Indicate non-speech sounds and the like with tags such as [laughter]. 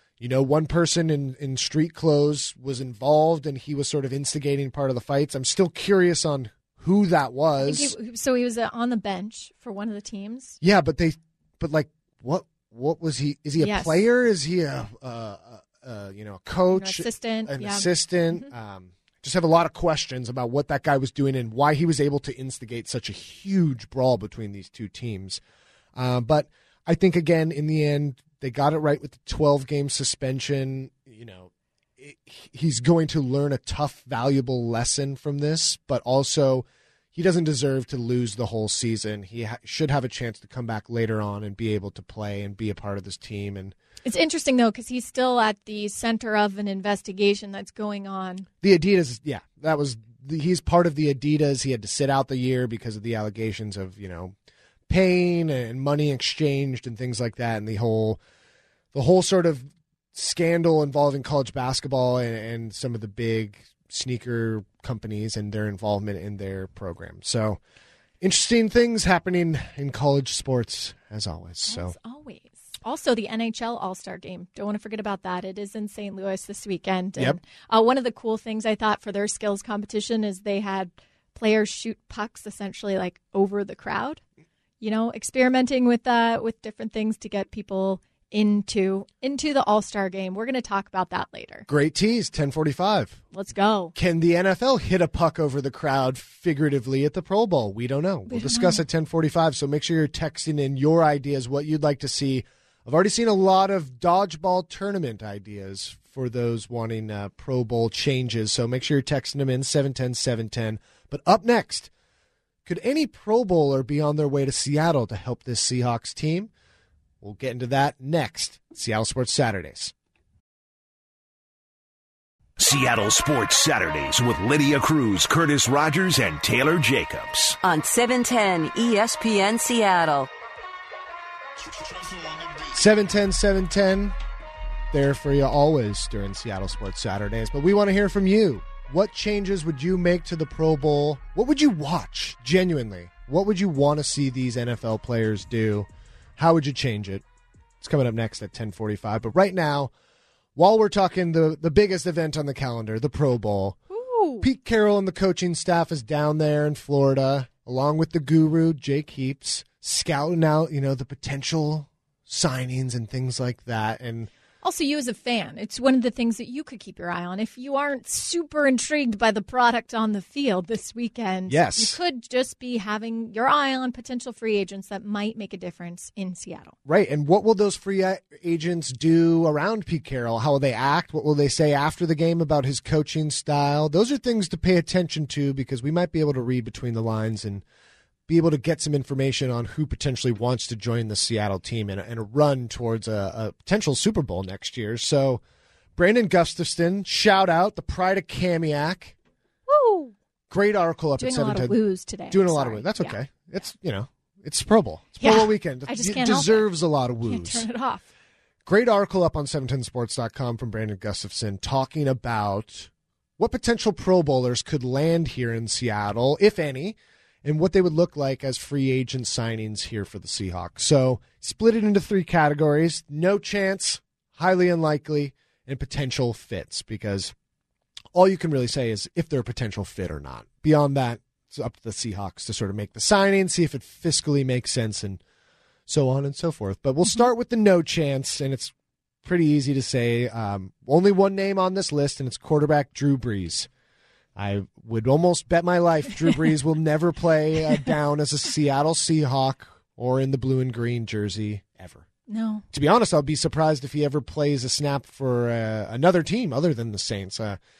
you know, one person in, in street clothes was involved and he was sort of instigating part of the fights. I'm still curious on who that was. he, so he was uh, on the bench for one of the teams. Yeah, but they, but like, what, what was he? Is he a Yes. player? Is he a, uh, uh, you know, a coach, An assistant, an yeah. Mm-hmm. assistant? Um, just have a lot of questions about what that guy was doing and why he was able to instigate such a huge brawl between these two teams. Uh, but I think again, in the end, they got it right with the 12 game suspension. You know, it, he's going to learn a tough, valuable lesson from this, but also he doesn't deserve to lose the whole season. He ha- should have a chance to come back later on and be able to play and be a part of this team. And It's interesting though because he's still at the center of an investigation that's going on. the Adidas, yeah, that was the, he's part of the Adidas. He had to sit out the year because of the allegations of you know pain and money exchanged and things like that, and the whole the whole sort of scandal involving college basketball and, and some of the big sneaker companies and their involvement in their program. So interesting things happening in college sports as always. So always. Also, the NHL All Star Game. Don't want to forget about that. It is in St. Louis this weekend. And, Yep. uh, one of the cool things I thought for their skills competition is they had players shoot pucks essentially like over the crowd. You know, experimenting with uh, with different things to get people into into the All Star Game. We're going to talk about that later. great tease, ten forty five. Let's go. Can the NFL hit a puck over the crowd figuratively at the Pro Bowl? We don't know. We'll discuss at 1045, so make sure you're texting in your ideas, what you'd like to see. I've already seen a lot of dodgeball tournament ideas for those wanting uh, Pro Bowl changes, so make sure you're texting them in 710 710. But up next, could any Pro Bowler be on their way to Seattle to help this Seahawks team? We'll get into that next. Seattle Sports Saturdays. Seattle Sports Saturdays with Lydia Cruz, Curtis Rogers, and Taylor Jacobs. on 710 ESPN Seattle. 710 710 there for you always during Seattle Sports Saturdays. But we want to hear from you. What changes would you make to the Pro Bowl? What would you watch genuinely? What would you want to see these NFL players do? How would you change it? It's coming up next at 1045. But right now, while we're talking the, the biggest event on the calendar, the Pro Bowl, Ooh. Pete Carroll and the coaching staff is down there in Florida, along with the guru Jake Heaps, scouting out, you know, the potential signings and things like that. And Also, you as a fan, it's one of the things that you could keep your eye on. If you aren't super intrigued by the product on the field this weekend, Yes. you could just be having your eye on potential free agents that might make a difference in Seattle. right, and what will those free agents do around Pete Carroll? How will they act? What will they say after the game about his coaching style? Those are things to pay attention to because we might be able to read between the lines and be able to get some information on who potentially wants to join the Seattle team and, and a run towards a, a potential Super Bowl next year. So, Brandon Gustafson, shout out the pride of Kamiak. Woo! Great article up Doing at a lot of woos today. Doing a lot of Sorry. woos. That's Yeah. okay. It's, you know, it's Pro Bowl. It's Pro Yeah. Bowl weekend. I just it can't help it. deserves a lot of Can't woos. turn it off. Great article up on 710sports.com from Brandon Gustafson talking about what potential Pro Bowlers could land here in Seattle, if any, and what they would look like as free agent signings here for the Seahawks. So split it into three categories no chance, highly unlikely, and potential fits because all you can really say is if they're a potential fit or not. Beyond that, it's up to the Seahawks to sort of make the signing, see if it fiscally makes sense, and so on and so forth. But we'll start with the no chance, and it's pretty easy to say. Um, only one name on this list, and it's quarterback Drew Brees. I would almost bet my life Drew [laughs] Brees will never play uh, down as a Seattle Seahawk or in the blue and green jersey ever. No. To be honest, I'll be surprised if he ever plays a snap for uh, another team other than the Saints. Uh,